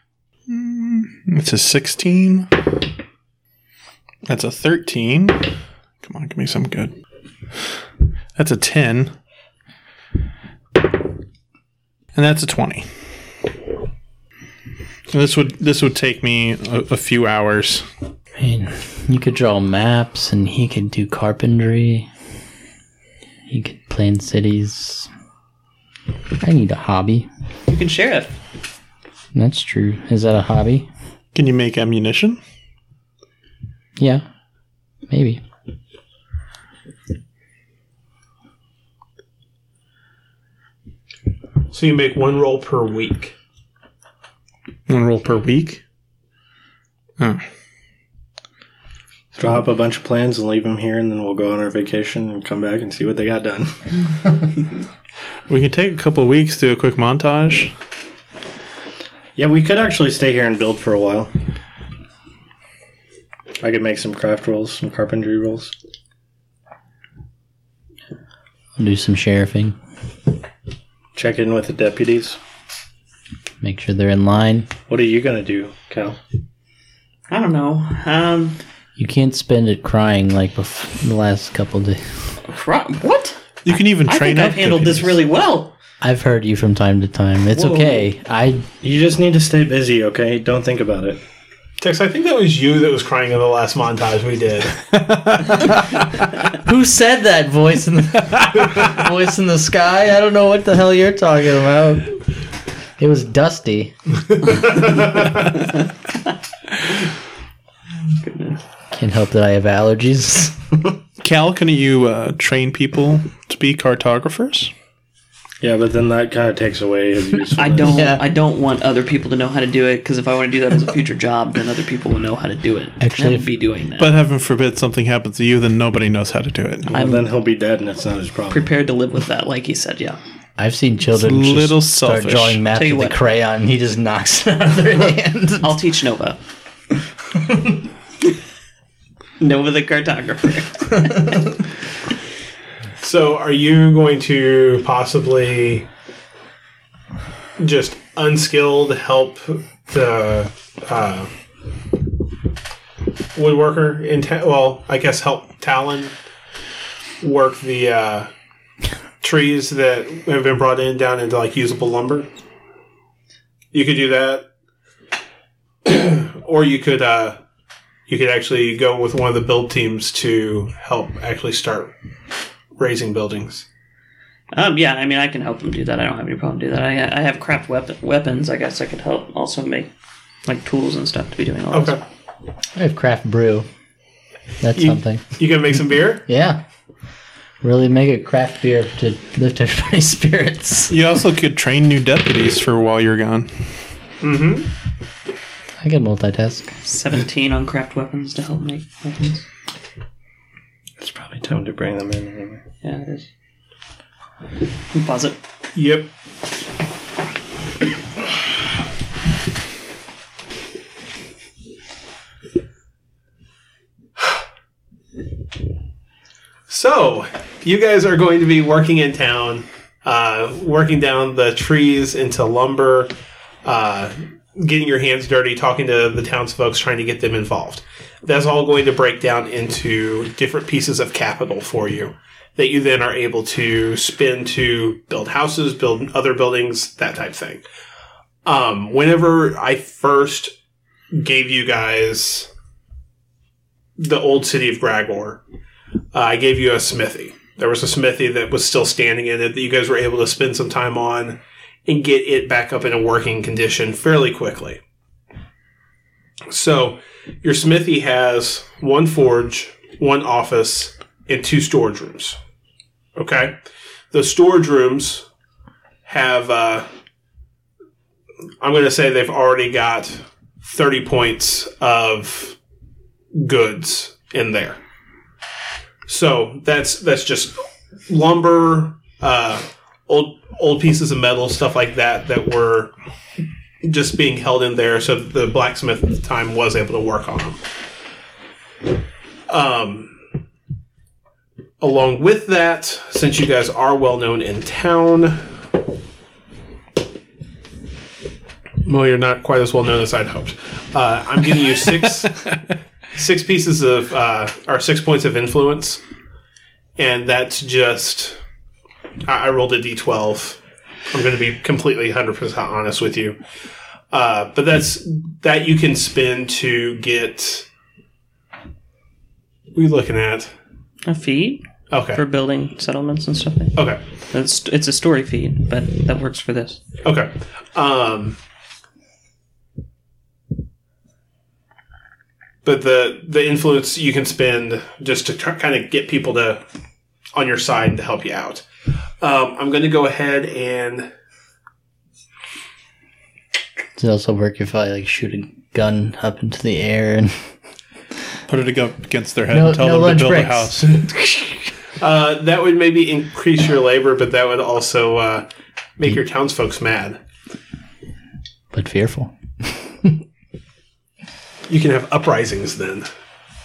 It's a 16. That's a 13. Come on, give me some good. That's a 10. and that's a twenty. So this would this would take me a, a few hours. I mean, you could draw maps, and he could do carpentry. He could plan cities. I need a hobby. You can sheriff. That's true. Is that a hobby? Can you make ammunition? Yeah, maybe. So you make one roll per week. One roll per week. Oh. Draw up a bunch of plans and leave them here, and then we'll go on our vacation and come back and see what they got done. We can take a couple of weeks, do a quick montage. Yeah, we could actually stay here and build for a while. I could make some craft rolls, some carpentry rolls. I'll do some sheriffing. Check in with the deputies. Make sure they're in line. What are you gonna do, Cal? I don't know. Um, You can't spend it crying like bef- the last couple days. cro- what? You can even I train think up. I've handled this really well. I've heard you from time to time. It's Whoa. okay. I You just need to stay busy, okay? Don't think about it. Tex, I think that was you that was crying in the last montage we did. who said that voice in the voice in the sky? I don't know what the hell you're talking about. It was Dusty. Goodness. Can't help that I have allergies. Cal, can you uh, train people to be cartographers? Yeah, but then that kind of takes away his usefulness. I don't. Yeah. I don't want other people to know how to do it because if I want to do that as a future job, then other people will know how to do it. Actually, and I if- would be doing that. But heaven forbid something happens to you, then nobody knows how to do it. Well, then he'll be dead, and it's not his problem. prepared to live with that, like he said. Yeah. I've seen children It's a just little start selfish. drawing maps Tell with you a what. crayon. He just knocks it out of their hand. I'll teach Nova. Nova the cartographer. So are you going to possibly just unskilled help the uh, woodworker in ta- well, I guess help Talon work the uh, trees that have been brought in down into like usable lumber. You could do that. or you could uh, you could actually go with one of the build teams to help actually start raising buildings. Um, yeah, I mean, I can help him do that. I don't have any problem do that. I, I have craft weapon, weapons. I guess I could help also make like tools and stuff to be doing all this. Okay. I have craft brew. That's You- something. You gonna make some beer? Yeah. Really make it craft beer to lift everybody's spirits. You also could train new deputies for while you're gone. I can multitask. 17 on craft weapons to help make weapons. It's probably time to bring them in anyway. Yeah, it is. And Pause it. Yep. So, you guys are going to be working in town, uh, working down the trees into lumber, uh, getting your hands dirty, talking to the townsfolk, trying to get them involved. That's all going to break down into different pieces of capital for you that you then are able to spin to build houses, build other buildings, that type thing. Um, whenever I first gave you guys the old city of Gragor, uh, I gave you a smithy. There was a smithy that was still standing in it that you guys were able to spend some time on and get it back up in a working condition fairly quickly. So, your smithy has one forge, one office, and two storage rooms. Okay, the storage rooms have. Uh, I'm going to say they've already got 30 points of goods in there. So that's that's just lumber, uh, old old pieces of metal, stuff like that that were just being held in there. So the blacksmith at the time was able to work on them. Um, along with that, since you guys are well known in town, well, you're not quite as well known as I'd hoped. Uh, I'm giving you six six pieces of uh, or six points of influence, and that's just I, I rolled a d12 I'm going to be completely 100% honest with you. Uh, but that's that you can spend to get. What are you looking at? A fee Okay. for building settlements and stuff. okay. It's, it's a story feed, but that works for this. Okay. Um, but the the influence you can spend just to kind of get people to on your side and to help you out. Um, I'm going to go ahead and Does it also work if I like shoot a gun up into the air and Put it ag- against their head No- and tell no them lunch to build breaks. a house. uh, that would maybe increase your labor, but that would also uh, make your townsfolks mad. but fearful? You can have uprisings then.